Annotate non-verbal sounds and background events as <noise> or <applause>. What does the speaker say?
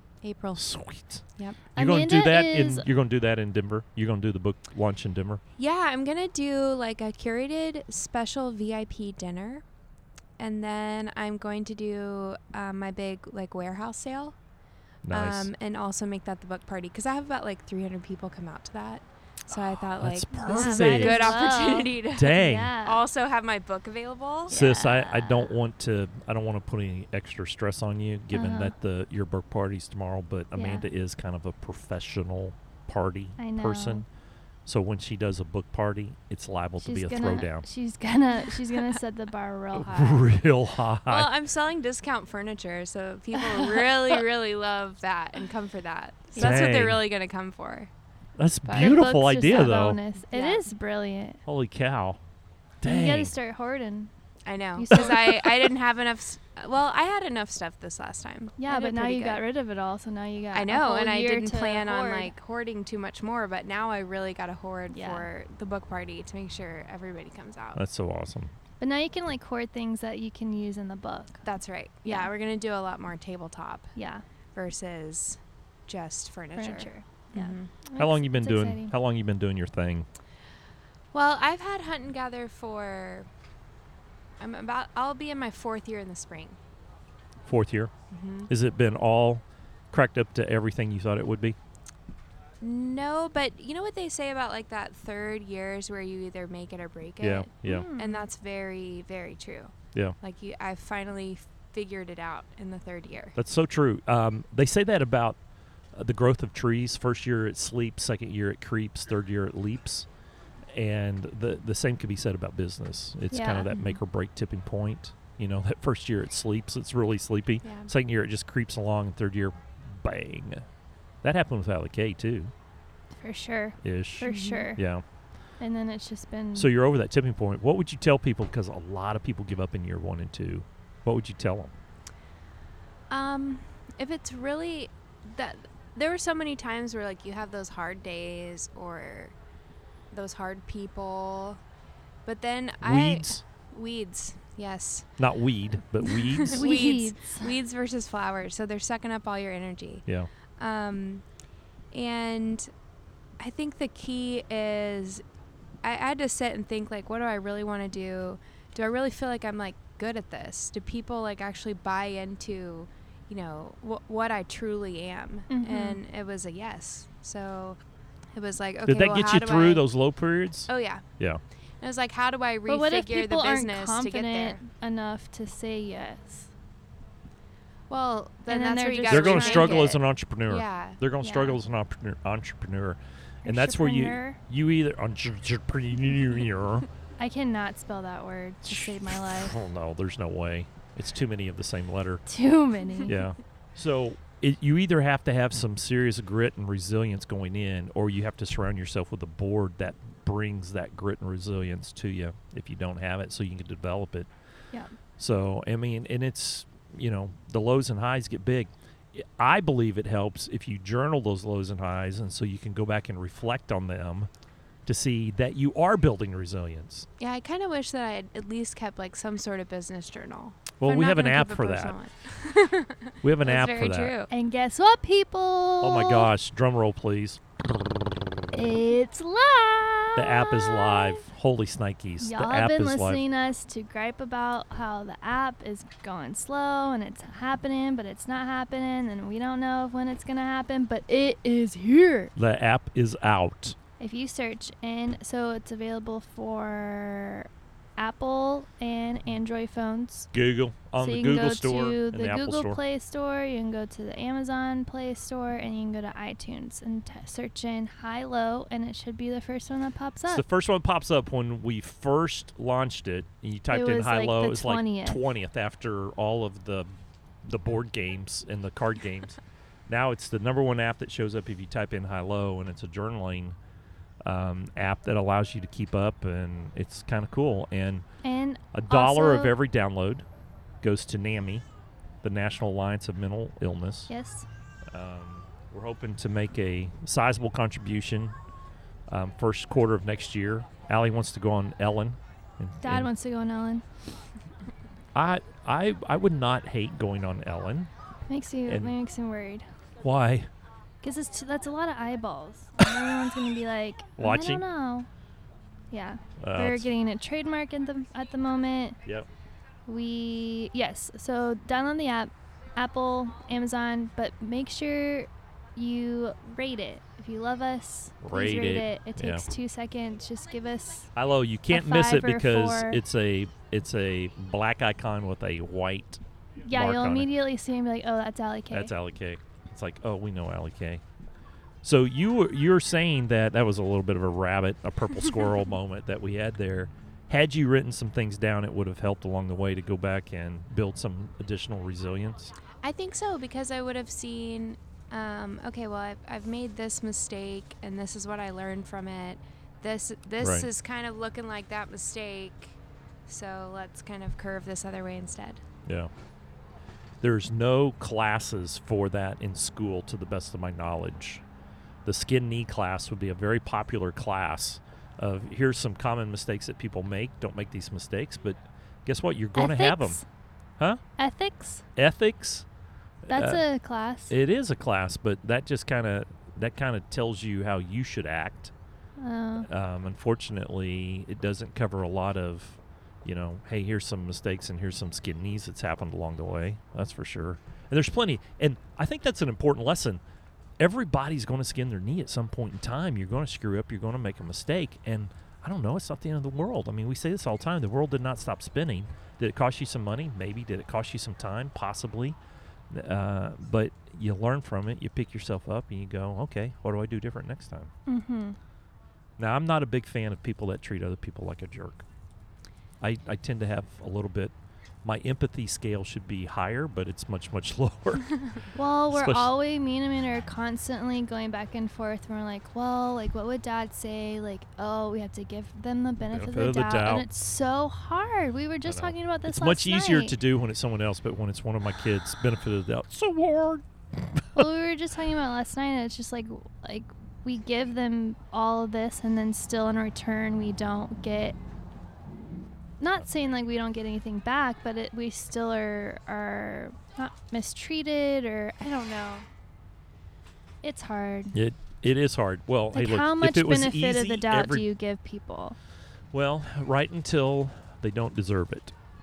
April. Sweet. Yep. You're going to do Amanda that is- in you're going to do that in Denver. You're going to do the book launch in Denver. Yeah, I'm gonna do like a curated special VIP dinner, and then I'm going to do um, my big like warehouse sale, Nice. um, and also make that the book party because I have about like 300 people come out to that. So I thought like That's this is perfect. a good Wow. opportunity to <laughs> Dang. Yeah. <laughs> also have my book available. Sis, I, I Yeah. don't want to I don't want to put any extra stress on you given Uh-huh. that the your book party's tomorrow, but Yeah. Amanda is kind of a professional party I know. person. So when she does a book party, it's liable to be She's a gonna, throwdown. <laughs> She's gonna she's <laughs> gonna set the bar real high. Real high. Well, I'm selling discount furniture, so <laughs> people really, really love that and come for that. So that's what Dang. they're really going to come for. That's a but- The beautiful book's just a idea though. bonus. It Yeah. is brilliant. Holy cow. You Dang. gotta start hoarding. I know You because sold- <laughs> I, I didn't have enough. s- Well, I had enough stuff this last time. I Yeah, did but now pretty you good. got rid of it all, so now you got. I a know, whole and I year didn't to plan on hoard. like hoarding too much more, but now I really got to hoard Yeah. for the book party to make sure everybody comes out. That's so awesome. But now you can like hoard things that you can use in the book. That's right. Yeah, Yeah. we're going to do a lot more tabletop Yeah, versus just furniture. furniture. Yeah. Mhm. How long It's- you been it's doing? exciting. How long you been doing your thing? Well, I've had hunt and gather for. I'm about. I'll be in my fourth year in the spring. Fourth year. Mm-hmm. Has it been all cracked up to everything you thought it would be? No, but you know what they say about like that third year is where you either make it or break it. Yeah. Yeah. Mm. And that's very, very true. Yeah. Like you, I finally figured it out in the third year. That's so true. Um, they say that about uh, the growth of trees. First year it sleeps, second year it creeps, third year it leaps. And the the same could be said about business. It's kind Yeah. Mm-hmm. of that make or break tipping point. You know, <laughs> that first year it sleeps, it's really sleepy. Yeah. Second year it just creeps along, and third year, bang. That happened with Allie K too, for sure, ish. for Mhm. sure. Yeah. And then it's just been So you're over that tipping point. What would you tell people? Because a lot of people give up in year one and two. What would you tell them? Um, if it's really that, there were so many times where like you have those hard days or those hard people, but then Weeds, I weeds. Yes, not weed, <laughs> but weeds. Weeds. weeds. weeds versus flowers. So they're sucking up all your energy. yeah. Um, and I think the key is I, I had to sit and think like, what do I really want to do? Do I really feel like I'm like good at this? Do people like actually buy into, you know, wh- what I truly am? Mhm. And it was a yes. So it was like, okay, Did that well, get how you do through I- those low periods? Oh yeah. Yeah. And it was like, how do I But what if refigure the people aren't business to get there? confident enough to say yes? Well, then, And then that's they're where you just got They're gonna going rethink to struggle it. as an entrepreneur. Yeah. They're going to Yeah. struggle as an entrepreneur, entrepreneur. and that's where you Entrepreneur. you either entrepreneur. I cannot spell that word to <laughs> save my life. Oh no, there's no way. It's too many of the same letter. Too many. <laughs> Yeah. So it, you either have to have some serious grit and resilience going in, or you have to surround yourself with a board that brings that grit and resilience to you. If you don't have it, so you can develop it. Yeah. So I mean, and it's you know the lows and highs get big. I I believe it helps if you journal those lows and highs, and so you can go back and reflect on them to see that you are building resilience. Yeah, I kind of wish that I had at least kept like some sort of business journal. If Well, I'm we not have an gonna app keep a for personal that. one. <laughs> We have an That's app very for that. true. And guess what, people? Oh my gosh! Drum roll, please. It's live. The app is live. Holy snikes. Y'all the have app been is live. listening us to gripe about how the app is going slow and it's happening, but it's not happening, and we don't know if when it's gonna happen, but it is here. The app is out. If you search, and so it's available for Apple and Android phones. Google on so the you Google can go Store to and the, the Apple Google Store. Play Store, you can go to the Amazon Play Store, and you can go to iTunes and t- search in high low, and it should be the first one that pops It's up. the first one pops up when we first launched it. and You typed in was high like low. the It's like 20th. twentieth after all of the the board games and the card games. <laughs> Now it's the number one app that shows up if you type in high low, and it's a journaling um, app that allows you to keep up, and it's kind of cool. And and A dollar of Also- every download goes to NAMI, the National Alliance of Mental Illness. yes, Um, we're hoping to make a sizable contribution um, first quarter of next year. Allie wants to go on Ellen. And, Dad and wants to go on Ellen. I, I, I would not hate going on Ellen. Makes you And- makes him worried Why? because it's t- that's a lot of eyeballs. <laughs> And Everyone's gonna be like Watching? I don't know. Yeah, Uh, they're it's- getting a trademark at the at the moment. Yep. We yes, so download the app, Apple, Amazon, but make sure you rate it. If you love us, please Rate rate it, it. It yeah. takes two seconds. Just give us High low, you can't miss it five or a because four. it's a it's a black icon with a white. yeah. Mark you'll on it. immediately see and be like, oh, that's Allie K. That's Alley K. It's like, oh, we know Alley K. So you were- you're saying that that was a little bit of a rabbit, a purple squirrel moment that we had there. Had you written some things down, it would have helped along the way to go back and build some additional resilience. I think so because I would have seen, um, okay, well, I've, I've made this mistake and this is what I learned from it. This this Right. is kind of looking like that mistake, so let's kind of curve this other way instead. Yeah. There's no classes for that in school, to the best of my knowledge. The skin knee class would be a very popular class of here's some common mistakes that people make. Don't make these mistakes, but guess what? You're going to have them. Ethics? Huh? Ethics. Ethics? That's Uh, a class. It is a class, but that just kind of that kind of tells you how you should act. Oh. Um, unfortunately, it doesn't cover a lot of, you know, hey, here's some mistakes and here's some skid knees that's happened along the way. That's for sure. And there's plenty. And I think that's an important lesson. Everybody's going to skin their knee at some point in time. You're going to screw up. You're going to make a mistake. And I don't know. It's not the end of the world. I mean, we say this all the time. The world did not stop spinning. Did it cost you some money? Maybe. Did it cost you some time? Possibly. Uh, but you learn from it. You pick yourself up and you go, okay, what do I do different next time? Mm-hmm. Now, I'm not a big fan of people that treat other people like a jerk. I, I tend to have a little bit, my empathy scale should be higher, but it's much, much <laughs> lower. <laughs> Well, we're Especially- always me and Amanda are constantly going back and forth, and we're like, well, like what would Dad say? Like, oh, we have to give them the benefit, of, the doubt, doubt. and it's so hard. We were just know. talking about this. it's much last easier night. to do when it's someone else, but when it's one of my kids, benefit of the doubt, so hard. well, we were just talking about last night, and it's just like, like we give them all of this, and then still in return, we don't get. Not saying like we don't get anything back, but it, we still are are not mistreated, or I don't know. It's hard. It it is hard. Well, Like hey, look, how much if it was benefit of easy, the doubt every- do you give people? Well, right until they don't deserve it,